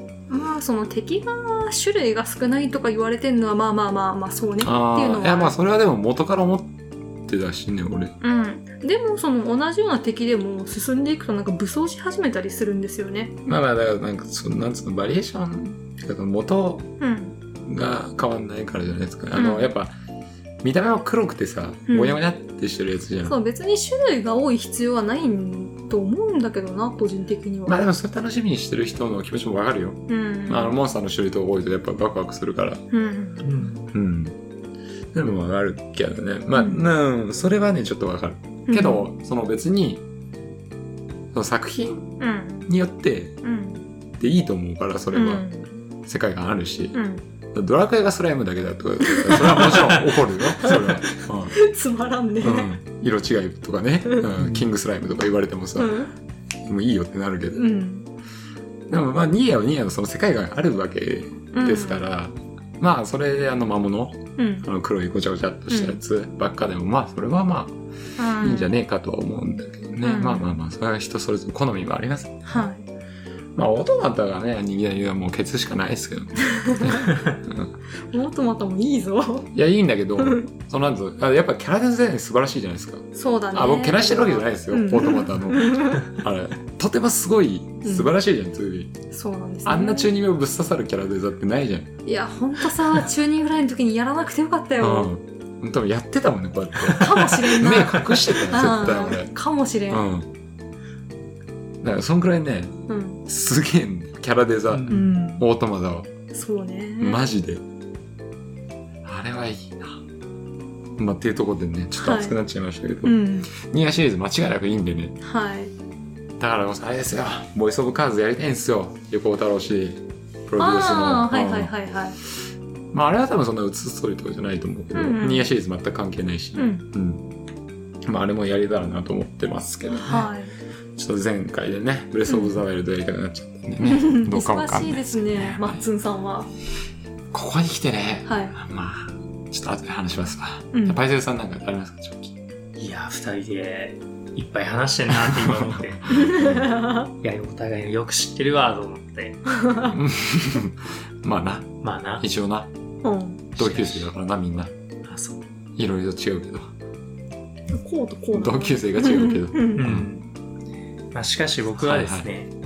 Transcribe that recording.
まあ、その敵が種類が少ないとか言われてんのは、まあまあまあまあ、そうね。っていうあのあ、いやまあは。それはでも元から思ってたしね、俺。うん。でも、その同じような敵でも進んでいくとなんか武装し始めたりするんですよね。まあまあ、だからなんか、そのなんつうの、バリエーション、てかその元うん。が変わんないからじゃないですか。あうの、んやっぱ、見た目も黒くてさ、うんもやもやってしてるやつじゃん。そう、別に種類が多い必要はないと思うんだけどな、個人的には。まあでもそれ楽しみにしてる人の気持ちもわかるよ、うん。あのモンスターの種類とか多いとやっぱワクワクするからうん。うんでもわかるけどねまあ、うんうん、それはねちょっとわかるけど、その別にその作品うん、うん。によってうん。でいいと思うからそれうは、ん世界観あるし、うん。ドラクエがスライムだけだとかそれはもちろん怒るよそれ は、つまらんね。うんうん色違いとかね、うん、キングスライムとか言われてもさ、うもういいよってなるけど、ん。でもまあニーヤはニーヤのその世界観があるわけうん。ですか。ら、まあそれであの魔物うんあ。の黒いごちゃごちゃっとしたやつばっかでも、まあそれはまあいいんじゃねえかとは思うんだけどね、うんまあまあまあそれは人それぞれ好みはありますえはい。まあ音だったらね人間はもうケツしかないですけど、ねうんオートマタもいいぞ。いやいいんだけどそのなんつうあやっぱキャラデザイン素晴らしいじゃないですか、そうだね。あ僕けなしてるわけじゃないですよ、うんオートマタのあれとてもすごい素晴らしいじゃん、ツービーそうなんです、ね。あんなチューニングをぶっ刺さるキャラデザってないじゃんいや、ほんとさ、チューニングラインの時にやらなくてよかったよ。うん多分やってたもんねこうやってかもし れんな。目隠してたよ絶対 俺うんかもしれん。うんだからそんくらいねうん。すげえんだよキャラデザ、うんうん。オートマだわそうね。マジであれはいいなまあっていうところでねちょっと熱くなっちゃいましたけど、うん。ニアシリーズ間違いなくいいんでねはい。だからこそあれですよボイスオブカーズやりたいんですよ横尾太郎氏プロデュースのああー、はいはいいはいはい。まああれは多分そんな映すストーリーとかじゃないと思うけど、うんうんニアシリーズ全く関係ないし、うん。うん。まあ、あれもやれたらなと思ってますけどね。はい。ちょっと前回でね、ブレスオブザワイルドやりたくなっちゃったんでね。どうかわ忙かんしいない。ですね、マッツンさんは。ここに来てね、はい。まあ、ちょっと後で話しますわ。うんパイセルさんなんかありますか、直近。いや、二人でいっぱい話してんなって今思 って。いや、お互いのよく知ってるわと思って。 まあな、まあな。一応な、うん。同級生だからな、みんな。あ、そう。いろいろ違うけど。こうとこうなの同級生が違うけ んうんどううんん。まあ、しかし僕はですね、